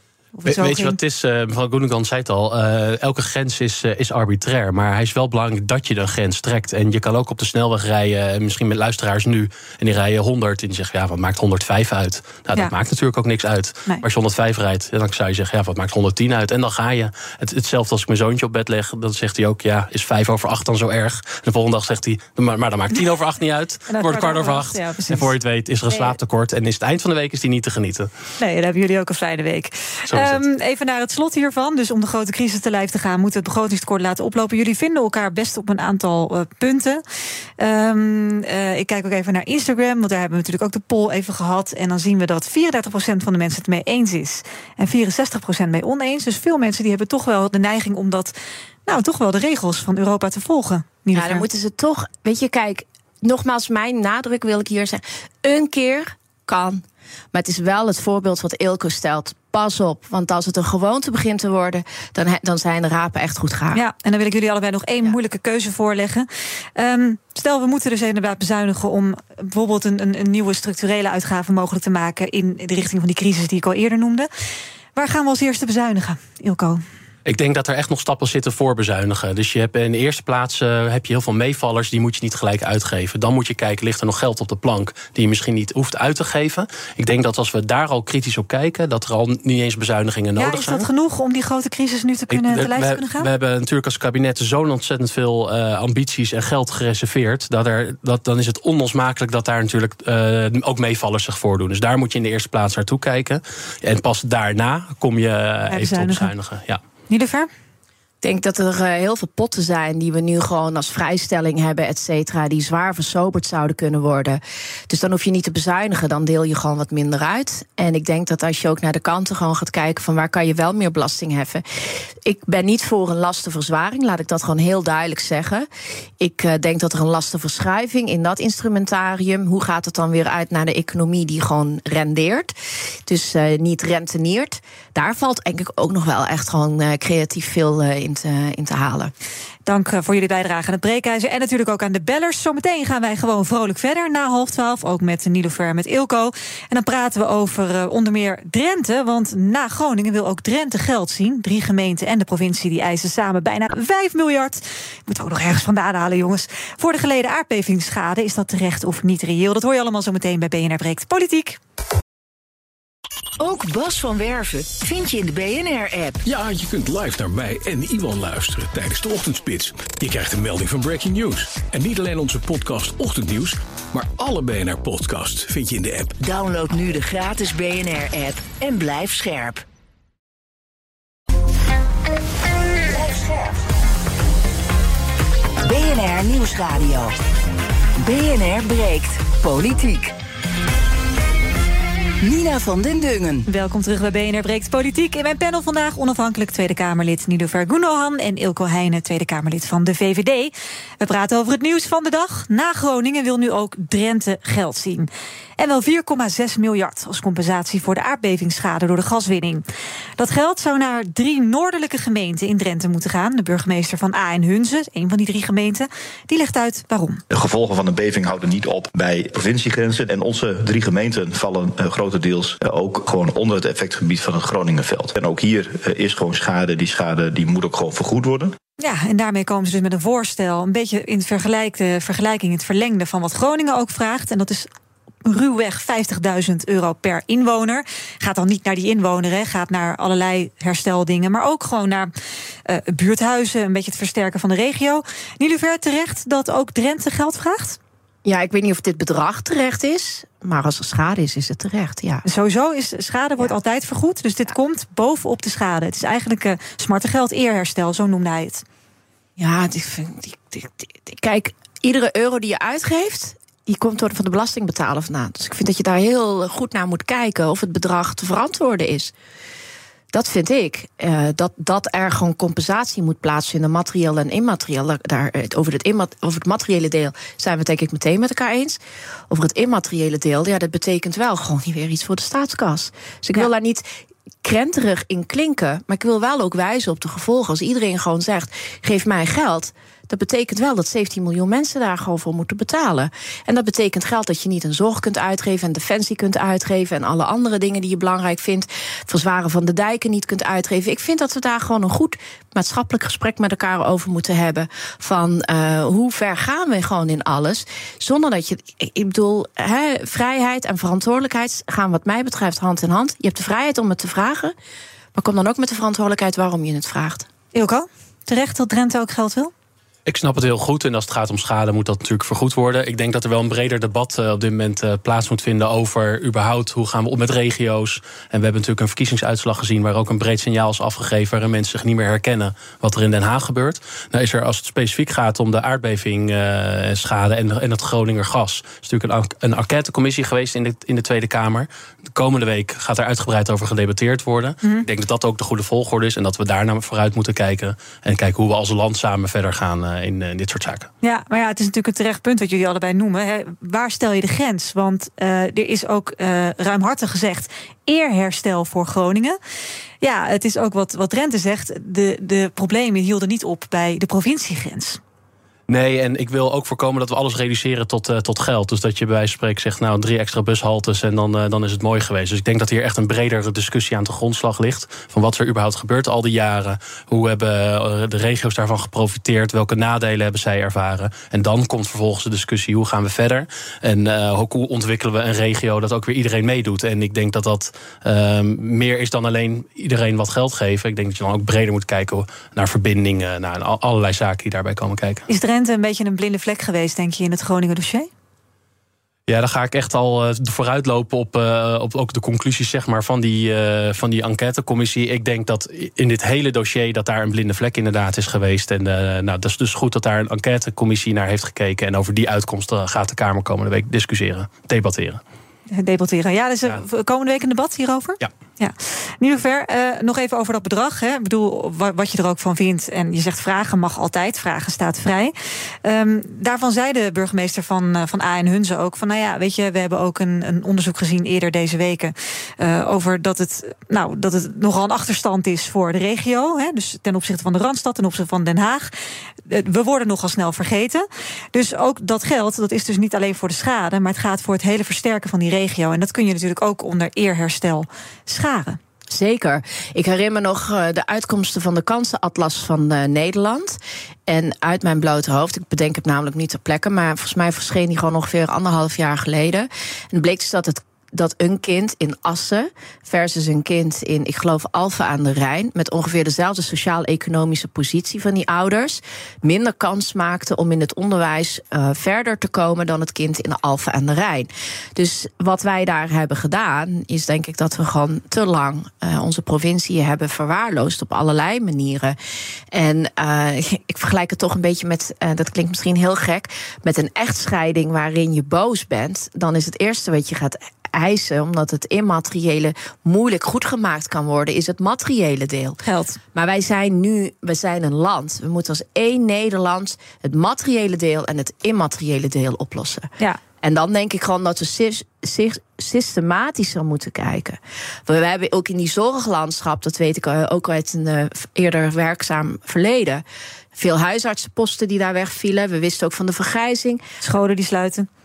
Of We- weet je wat het is? eh, mevrouw Gundogan zei het al. eh, elke grens is, eh, is arbitrair. Maar hij is wel belangrijk dat je een grens trekt. En je kan ook op de snelweg rijden. En misschien met luisteraars nu. En die rijden 100. En die zeggen, ja, wat maakt 105 uit? Nou, Ja. dat maakt natuurlijk ook niks uit. Nee. Maar als je 105 rijdt, dan zou je zeggen, ja, wat maakt 110 uit? En dan ga je. Het, hetzelfde als ik mijn zoontje op bed leg. Dan zegt hij ook, ja, is 5 over 8 dan zo erg? En de volgende dag zegt hij, maar, maar dan maakt 10 over 8 niet uit. Dan wordt het kwart over 8. Ja, precies. en voor je het weet is er een slaaptekort. En is het eind van de week is die niet te genieten. Nee, dan hebben jullie ook een fijne week. Zo Ehm, even naar het slot hiervan. Dus om de grote crisis te lijf te gaan, moeten we het begrotingstekort laten oplopen. Jullie vinden elkaar best op een aantal eh, punten. Ehm, eh, ik kijk ook even naar Instagram, want daar hebben we natuurlijk ook de poll even gehad. En dan zien we dat 34% van de mensen het mee eens is. En 64% mee oneens. Dus veel mensen die hebben toch wel de neiging om dat, nou, toch wel de regels van Europa te volgen. Ja, dan moeten ze toch. Weet je, kijk, nogmaals, mijn nadruk wil ik hier zeggen. Een keer kan. Maar het is wel het voorbeeld wat Ilko stelt. Pas op, want als het een gewoonte begint te worden, dan, dan zijn de rapen echt goed gaar. Ja, en dan wil ik jullie allebei nog één moeilijke keuze voorleggen. Ehm, stel, we moeten dus inderdaad bezuinigen om bijvoorbeeld een, een, een nieuwe structurele uitgave mogelijk te maken in de richting van die crisis die ik al eerder noemde. Waar gaan we als eerste bezuinigen, Ilko? Ik denk dat er echt nog stappen zitten voor bezuinigen. Dus je hebt in de eerste plaats eh, heb je heel veel meevallers, die moet je niet gelijk uitgeven. Dan moet je kijken, ligt er nog geld op de plank die je misschien niet hoeft uit te geven. Ik denk dat als we daar al kritisch op kijken, dat er al niet eens bezuinigingen Ja, nodig is zijn. dat genoeg om die grote crisis nu te kunnen Ik- te te kunnen gaan? we hebben natuurlijk als kabinet zo'n ontzettend veel eh, ambities en geld gereserveerd. Dat er, dat, dan is het onlosmakelijk dat daar natuurlijk eh, ook meevallers zich voordoen. Dus daar moet je in de eerste plaats naartoe kijken. En pas daarna kom je even bezuinigen. bezuinigen. Ja. Niederver? Denk dat er eh, heel veel potten zijn die we nu gewoon als vrijstelling hebben, et cetera, die zwaar versoberd zouden kunnen worden. Dus dan hoef je niet te bezuinigen, dan deel je gewoon wat minder uit. En ik denk dat als je ook naar de kanten gewoon gaat kijken van waar kan je wel meer belasting heffen. Ik ben niet voor een lastenverzwaring, laat ik dat gewoon heel duidelijk zeggen. Ik eh, denk dat er een lastenverschuiving in dat instrumentarium, hoe gaat het dan weer uit naar de economie die gewoon rendeert, dus eh, niet renteniert. Daar valt ik ook nog wel echt gewoon creatief veel in, te, in te halen. Dank eh, voor jullie bijdrage aan het breekijzer. En natuurlijk ook aan de bellers. Zometeen gaan wij gewoon vrolijk verder na half twaalf. Ook met Nilofer met Ilko. En dan praten we over eh, onder meer Drenthe. Want na Groningen wil ook Drenthe geld zien. Drie gemeenten en de provincie die eisen samen bijna 5 miljard. Moet ook nog ergens vandaan halen, jongens. Voor de geleden aardbevingsschade is dat terecht of niet reëel. Dat hoor je allemaal zometeen bij BNR Breekt Politiek. Ook Bas van Werven vind je in de BNR-app. Ja, je kunt live naar mij en Iwan luisteren tijdens de ochtendspits. Je krijgt een melding van Breaking News. En niet alleen onze podcast Ochtendnieuws, maar alle BNR-podcasts vind je in de app. Download nu de gratis BNR-app en blijf scherp. BNR Nieuwsradio. BNR breekt politiek. Nina van den Dungen. Welkom terug bij BNR Breekt Politiek. In mijn panel vandaag onafhankelijk Tweede Kamerlid Nidofer Gundogan... en Ilko Heijnen, Tweede Kamerlid van de VVD. We praten over het nieuws van de dag. Na Groningen wil nu ook Drenthe geld zien. En wel 4,6 miljard als compensatie voor de aardbevingsschade door de gaswinning. Dat geld zou naar drie noordelijke gemeenten in Drenthe moeten gaan. De burgemeester van A en Hunze, een van die drie gemeenten, die legt uit waarom. De gevolgen van de beving houden niet op bij provinciegrenzen. En onze drie gemeenten vallen uh, grotendeels uh, ook gewoon onder het effectgebied van het Groningenveld. En ook hier uh, is gewoon schade. Die schade die moet ook gewoon vergoed worden. Ja, en daarmee komen ze dus met een voorstel. Een beetje in vergelijking, het verlengde van wat Groningen ook vraagt. En dat is ruwweg 50.000 euro per inwoner. Gaat dan niet naar die inwoner, hè. gaat naar allerlei hersteldingen. Maar ook gewoon naar uh, buurthuizen, een beetje het versterken van de regio. Niluver terecht dat ook Drenthe geld vraagt? Ja, ik weet niet of dit bedrag terecht is. Maar als er schade is, is het terecht, ja. Sowieso is schade wordt ja. altijd vergoed. Dus dit ja. komt bovenop de schade. Het is eigenlijk uh, smarte geld eerherstel, zo noemde hij het. Ja, die, die, die, kijk, iedere euro die je uitgeeft die komt door van de belastingbetaler vandaan. Dus ik vind dat je daar heel goed naar moet kijken of het bedrag te verantwoorden is. Dat vind ik. Uh, dat, dat er gewoon compensatie moet plaatsvinden, materieel en immaterieel. Daar, over, het over het materiële deel zijn we het denk ik meteen met elkaar eens. Over het immateriële deel, ja, dat betekent wel gewoon niet weer iets voor de staatskas. Dus ik wil daar niet krenterig in klinken. Maar ik wil wel ook wijzen op de gevolgen. Als iedereen gewoon zegt: geef mij geld dat betekent wel dat 17 miljoen mensen daar gewoon voor moeten betalen. En dat betekent geld dat je niet een zorg kunt uitgeven en defensie kunt uitgeven en alle andere dingen die je belangrijk vindt. Verzwaren van de dijken niet kunt uitgeven. Ik vind dat we daar gewoon een goed maatschappelijk gesprek met elkaar over moeten hebben. Van uh, hoe ver gaan we gewoon in alles. Zonder dat je. Ik bedoel, vrijheid en verantwoordelijkheid gaan, wat mij betreft, hand in hand. Je hebt de vrijheid om het te vragen. Maar kom dan ook met de verantwoordelijkheid waarom je het vraagt. Ilko, terecht dat Drenthe ook geld wil? Ik snap het heel goed. En als het gaat om schade, moet dat natuurlijk vergoed worden. Ik denk dat er wel een breder debat uh, op dit moment uh, plaats moet vinden over überhaupt hoe gaan we om met regio's. En we hebben natuurlijk een verkiezingsuitslag gezien waar ook een breed signaal is afgegeven waarin mensen zich niet meer herkennen wat er in Den Haag gebeurt. Nou is er, als het specifiek gaat om de aardbeving uh, schade en, en het Groninger gas, is natuurlijk een, een enquêtecommissie geweest in de, in de Tweede Kamer. De komende week gaat er uitgebreid over gedebatteerd worden. Mm -hmm. Ik denk dat dat ook de goede volgorde is en dat we daar naar vooruit moeten kijken. En kijken hoe we als land samen verder gaan eh, in, in, dit soort zaken. Ja, maar ja, het is natuurlijk een terecht punt wat jullie allebei noemen. Hè. Waar stel je de grens? Want uh, er is ook ruimhartig gezegd eerherstel voor Groningen. Ja, het is ook wat, wat Rente zegt. De, de problemen hielden niet op bij de provinciegrens. Nee, en ik wil ook voorkomen dat we alles reduceren tot, uh, tot geld. Dus dat je bij spreken zegt, nou, drie extra bushaltes en dan, uh, dan is het mooi geweest. Dus ik denk dat hier echt een bredere discussie aan de grondslag ligt. Van wat er überhaupt gebeurt al die jaren. Hoe hebben uh, de regio's daarvan geprofiteerd? Welke nadelen hebben zij ervaren? En dan komt vervolgens de discussie, hoe gaan we verder? En hoe ontwikkelen we een regio dat ook weer iedereen meedoet? En ik denk dat dat ehm, meer is dan alleen iedereen wat geld geven. Ik denk dat je dan ook breder moet kijken naar verbindingen. Naar allerlei zaken die daarbij komen kijken. Is Een beetje een blinde vlek geweest, denk je, in het Groningen dossier? Ja, dan ga ik echt al uh, vooruitlopen op, uh, op ook de conclusies zeg maar, van, die, uh, van die enquêtecommissie. Ik denk dat in dit hele dossier dat daar een blinde vlek inderdaad is geweest. En nou, dat is dus goed dat daar een enquêtecommissie naar heeft gekeken. En over die uitkomsten gaat de Kamer komende week discussiëren, debatteren. Debatteren. Ja, dus komende week een debat hierover? Ja. Ja. In ieder geval, uh, nog even over dat bedrag. Hè. Ik bedoel, wat je er ook van vindt. En je zegt vragen mag altijd, vragen staat vrij. Um, daarvan zei de burgemeester van, uh, van A en Hunze ook... van nou ja, weet je, we hebben ook een, een onderzoek gezien eerder deze weken... Uh, over dat het, nou, dat het nogal een achterstand is voor de regio. Hè. Dus ten opzichte van de Randstad, ten opzichte van Den Haag. We worden nogal snel vergeten. Dus ook dat geld, dat is dus niet alleen voor de schade... maar het gaat voor het hele versterken van die regio. En dat kun je natuurlijk ook onder eerherstel scharen. Zeker. Ik herinner me nog uh, de uitkomsten van de kansenatlas van uh, Nederland. En uit mijn blote hoofd, ik bedenk het namelijk niet ter plekke, maar volgens mij verscheen die gewoon ongeveer anderhalf jaar geleden. En bleek dus dat het dat een kind in Assen versus een kind in, ik geloof, Alphen aan de Rijn, met ongeveer dezelfde sociaal-economische positie van die ouders, minder kans maakte om in het onderwijs uh, verder te komen dan het kind in Alphen aan de Rijn. Dus wat wij daar hebben gedaan, is denk ik dat we gewoon te lang uh, onze provincie hebben verwaarloosd op allerlei manieren. En uh, ik vergelijk het toch een beetje met, dat klinkt misschien heel gek, met een echtscheiding waarin je boos bent. Dan is het eerste wat je gaat eisen, omdat het immateriële moeilijk goed gemaakt kan worden, is het materiële deel. Geld. Maar wij zijn nu, we zijn een land. We moeten als één Nederland het materiële deel en het immateriële deel oplossen. Ja. En dan denk ik gewoon dat we zich systematischer moeten kijken. We hebben ook in die zorglandschap, dat weet ik ook uit een uh, eerder werkzaam verleden. Veel huisartsenposten die daar wegvielen. We wisten ook van de vergrijzing. Scholen die sluiten.